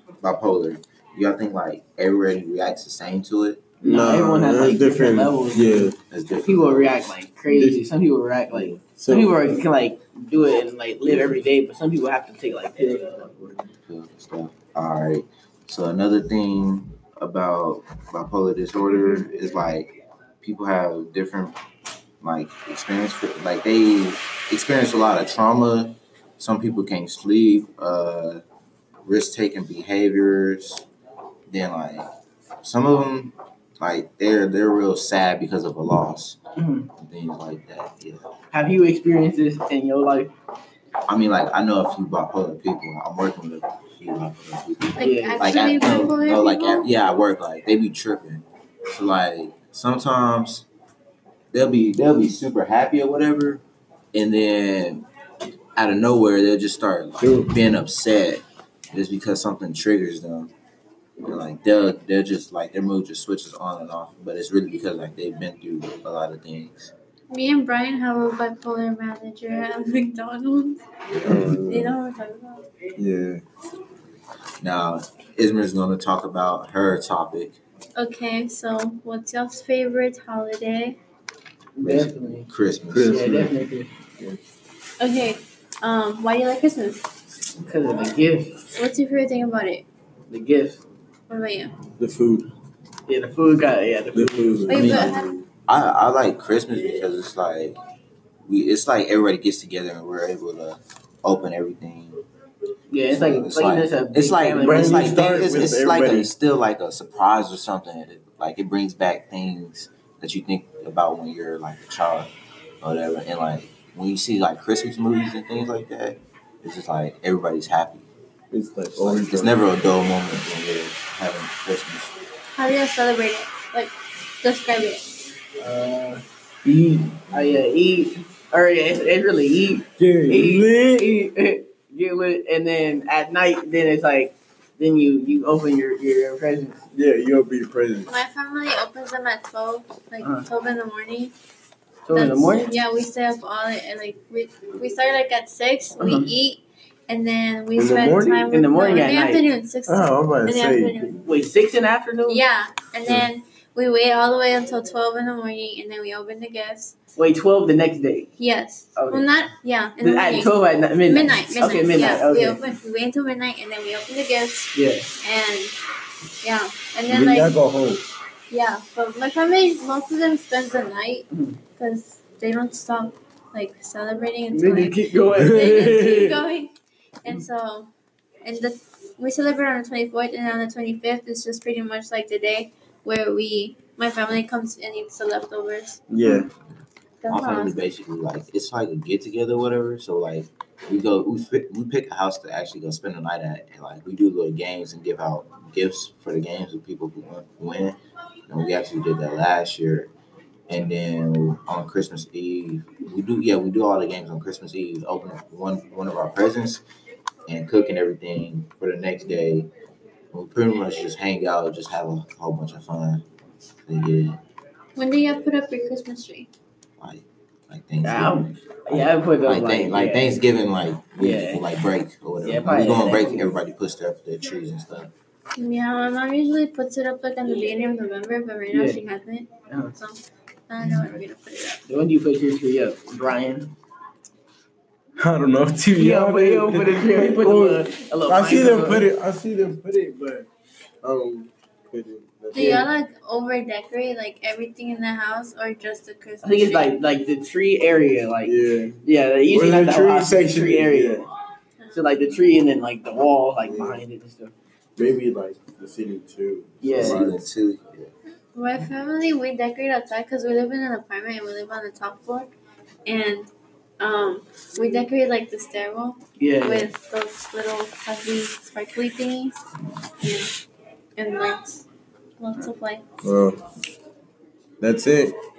bipolar, y'all think like everybody reacts the same to it. No, everyone has there's like different, levels. Yeah, That's different. People react like crazy. Some people react like so some people are, can like do it and like live every day, but some people have to take like pills. and stuff for it. pills and stuff. All right. So another thing about bipolar disorder is like people have different like experience. Like they experience a lot of trauma. Some people can't sleep. Uh, risk taking behaviors. Then like some of them like they're they're real sad because of a loss. Mhm. and Things like that. Yeah. Have you experienced this in your life? I mean like I know a few bipolar people. I'm working with a few bipolar people Like Yeah. like actually at, no, bipolar no, like people. at, yeah, at work, like they be tripping. So like sometimes they'll be they'll be super happy or whatever, and then out of nowhere they'll just start Sure. like, being upset just because something triggers them. And, like they'll they'll just like their mood just switches on and off, but it's really because like they've been through a lot of things. Me and Brian have a bipolar manager at McDonald's. They know what we're talking about. uh, yeah, Now Ismer's gonna talk about her topic, Okay, so what's y'all's favorite holiday? Definitely. Christmas. Christmas. Yeah, definitely. Okay, um, why do you like Christmas? Because of the gift. What's your favorite thing about it? The gift. What about you? the food, Yeah, the food got yeah, the the food. food. Wait, mean, but I, I like Christmas because it's like we it's like everybody gets together and we're able to open everything. Yeah, it's like It's like, like- just a big It's like family brand it's new like start it's, with it's like everybody. a, still like a surprise or something. Like it brings back things that you think about when you're like a child or whatever. And like when you see like Christmas movies and things like that, it's just like everybody's happy. It's like It's, like- orange. it's never a dull moment when you're having Christmas. how do you celebrate it? Like, describe it. Uh, eat. Oh yeah, eat. Or yeah, it's, it's really eat, Yeah, eat, lit. eat, get lit, and then at night, then it's like, then you you open your your presents. yeah, you'll be the president. My family opens them at 12, like Uh. 12 in the morning. So in the That's- morning, Yeah, we stay up all night and like, we, we start like at 6, we Uh-huh. eat, and then we In the spend morning? time In with the morning no, at in the night. afternoon, 6 Oh, I'm about to in the say. afternoon. wait six in the afternoon. Yeah, and then we wait all the way until 12 in the morning, and then we open the gifts. Wait twelve the next day. Yes. Okay. Well, not, yeah, in the Then at morning. twelve at ni- midnight. Midnight, midnight. Okay, midnight. Yeah, we okay. open. We wait until midnight, and then we open the gifts, Yeah. and yeah, and We then like gotta go home. yeah. But my family, most of them spends the night Mhm. because they don't stop like celebrating until Then you like, keep going. they just keep going, and so and the we celebrate on the 24th, and on the 25th, it's just pretty much like the day where we, my family comes and eats the leftovers. Yeah. That's My all. family basically like it's like a get together, whatever. So like we go, we fi- we pick a house to actually go spend the night at, and like we do little games and give out gifts for the games of people who win- win. And we actually did that last year. And then on Christmas Eve, we do yeah we do all the games on Christmas Eve. Open up one one of our presents and cook and everything for the next day. We pretty much just hang out, just have a whole bunch of fun. And yeah, When do y'all put up your Christmas tree? like like things. Yeah, I put like, up like, thank- like yeah. Thanksgiving, like we Yeah. like break or whatever. Yeah, we probably go on break, Thanksgiving. everybody puts their their trees and stuff. Yeah, my mom usually puts it up like on the beginning of November, but right now Yeah. she hasn't. Uh-huh. So I don't know when we're gonna put it up. When do you put your tree up, Brian? I don't know. Too Yeah, young. but he'll put a tree. Oh, He put a Well, little, a little I see plank them up. put it. I see them put it, but I don't put it. Do y'all like over decorate like everything in the house or just the Christmas? I think it's tree? like like the tree area, like Yeah. yeah, they usually Where's have the that tree, tree lot, the section? tree area. So like the tree and then like the wall, like Yeah. behind it and stuff. Maybe like the city too. Yeah. Season two, yeah. My family, we decorate outside because we live in an apartment and we live on the top floor. And um, we decorate like the stairwell Yeah, yeah. with those little fuzzy, sparkly thingies. Yeah. And lights. Lots of lights. Well, that's it.